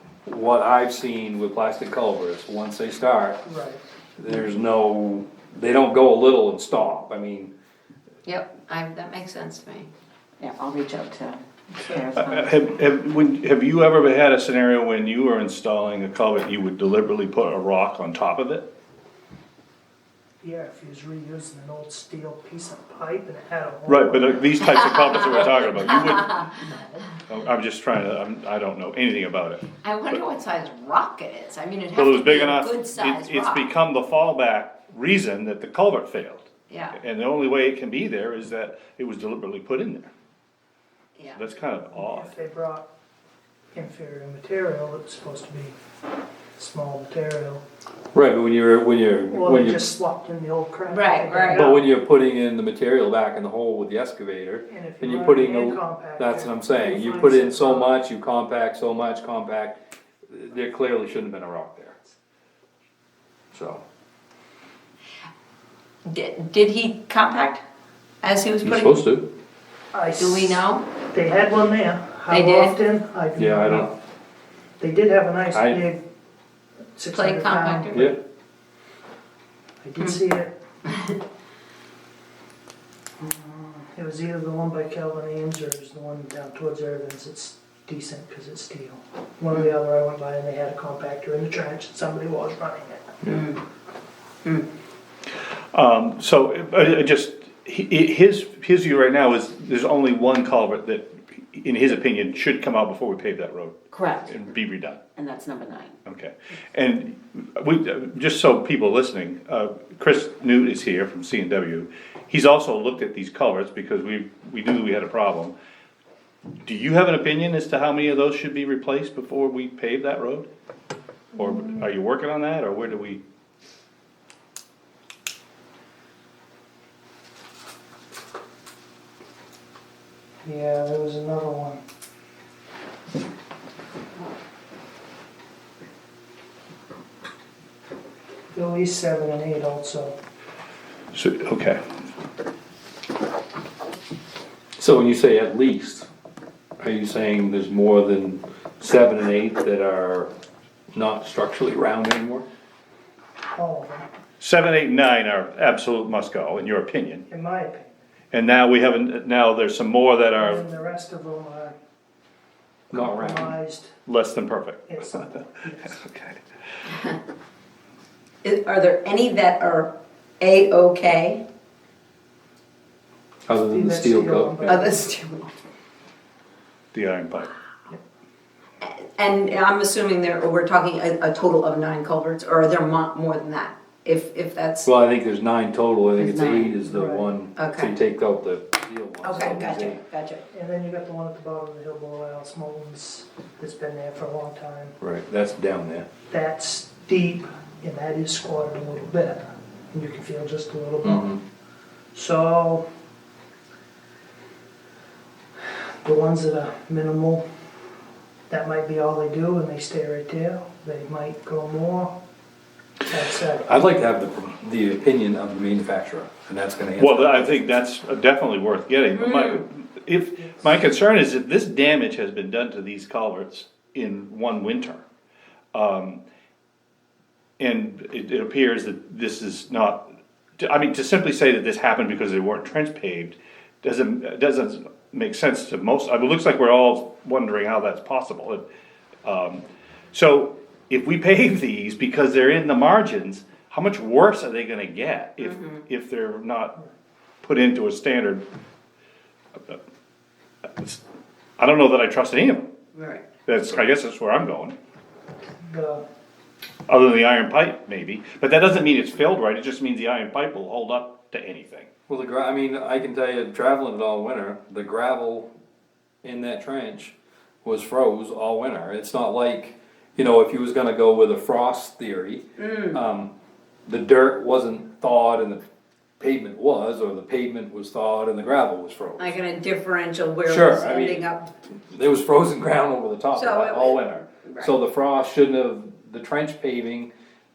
what I've seen with plastic culverts, once they start, Right. there's no, they don't go a little and stop, I mean. Yep, I, that makes sense to me. Yeah, I'll reach out to Karen. Have, have, when, have you ever had a scenario when you were installing a culvert, you would deliberately put a rock on top of it? Yeah, if he was reusing an old steel piece of pipe and it had a hole. Right, but uh, these types of culverts that we're talking about, you would, I'm just trying to, I'm, I don't know anything about it. I wonder what size rock it is. I mean, it'd have But it was to be big a enough, good it- sized it's rock. become the fallback reason that the culvert failed. Yeah, And the only way it can be there is that it was deliberately put in there. yeah. That's kind of If odd. they brought inferior material, it was supposed to be small material. Right, but when you're, when you're, Well, when they you're, just slopped in the old crap. Right, they right. got but out. when you're putting in the material back in the hole with the excavator, And if and you you're run a putting, hand a- compactor, that's what I'm saying, you find put in so some- much, you compact so much, compact, there clearly shouldn't have been a rock there. So, Did, did he compact as he was you're putting? supposed to, I Do we s- know? They had one there. How They did? often? I do yeah, I not don't, know. They did have a nice I- big six Play hundred pound. compactor? yeah, I did see it. Uh, It was either the one by Calvin Ames or it was the one down towards Irvin's, it's decent because it's steel. One or the other, I went by and they had a compactor in the trench and somebody was running it. Um, so, uh, uh, just, he- he- his, his view right now is, there's only one culvert that, in his opinion, should come out before we pave that road Correct, and be redone. and that's number nine. Okay, and we, just so people listening, uh, Chris Newt is here from C and W. He's also looked at these culverts because we, we knew we had a problem. Do you have an opinion as to how many of those should be replaced before we pave that road? Or are you working on that, or where do we? Yeah, there was another one. At least seven and eight also. So, okay, so when you say at least, are you saying there's more than seven and eight that are not structurally round anymore? all of them, seven, eight, nine are absolute must go, in your opinion. in my opinion. And now we haven't, now there's some more that And are then the rest of them are Not round, compromised. less than perfect. Yes. Okay. Is- Are there any that are A-okay? other than the That's steel steel coat. one, yeah. but- Others do. The iron pipe. And I'm assuming there, we're talking a, a total of nine culverts, or are there mo- more than that? If, if that's, Well, I think there's nine total, I think it's There's nine. eight is the Right. one, so Okay. you take out the steel one. so okay, it's gotcha, eight. gotcha. And then you got the one at the bottom of the hill below Alice Moulton's that's been there for a long time. Right, that's down there. That's deep and that is squatted a little bit. And you can feel just a little bump. So the ones that are minimal, that might be all they do and they stay right there. They might go more. That's it. I'd like to have the, the opinion of the manufacturer, and that's gonna answer. Mm-hmm. Well, I think that's definitely worth getting, but my, if, my concern is that this damage has been done to these culverts in one winter. Um, And it, it appears that this is not, I mean, to simply say that this happened because they weren't trench paved doesn't, doesn't make sense to most, I mean, it looks like we're all wondering how that's possible. And, um, So if we pave these because they're in the margins, how much worse are they gonna get if, Mm-hmm. if they're not put into a standard? I don't know that I trust any of them. Right. That's, I guess that's where I'm going, The- other than the iron pipe maybe, but that doesn't mean it's filled right, it just means the iron pipe will hold up to anything. Well, the gra, I mean, I can tell you, traveling it all winter, the gravel in that trench was froze all winter. It's not like, you know, if you was gonna go with a frost theory, Mm. um, the dirt wasn't thawed and the pavement was, or the pavement was thawed and the gravel was froze. Like in a differential where Sure, it's I mean- ending up, There was frozen ground over the top of Uh-huh. So it it all was- winter. So the frost shouldn't have, the trench paving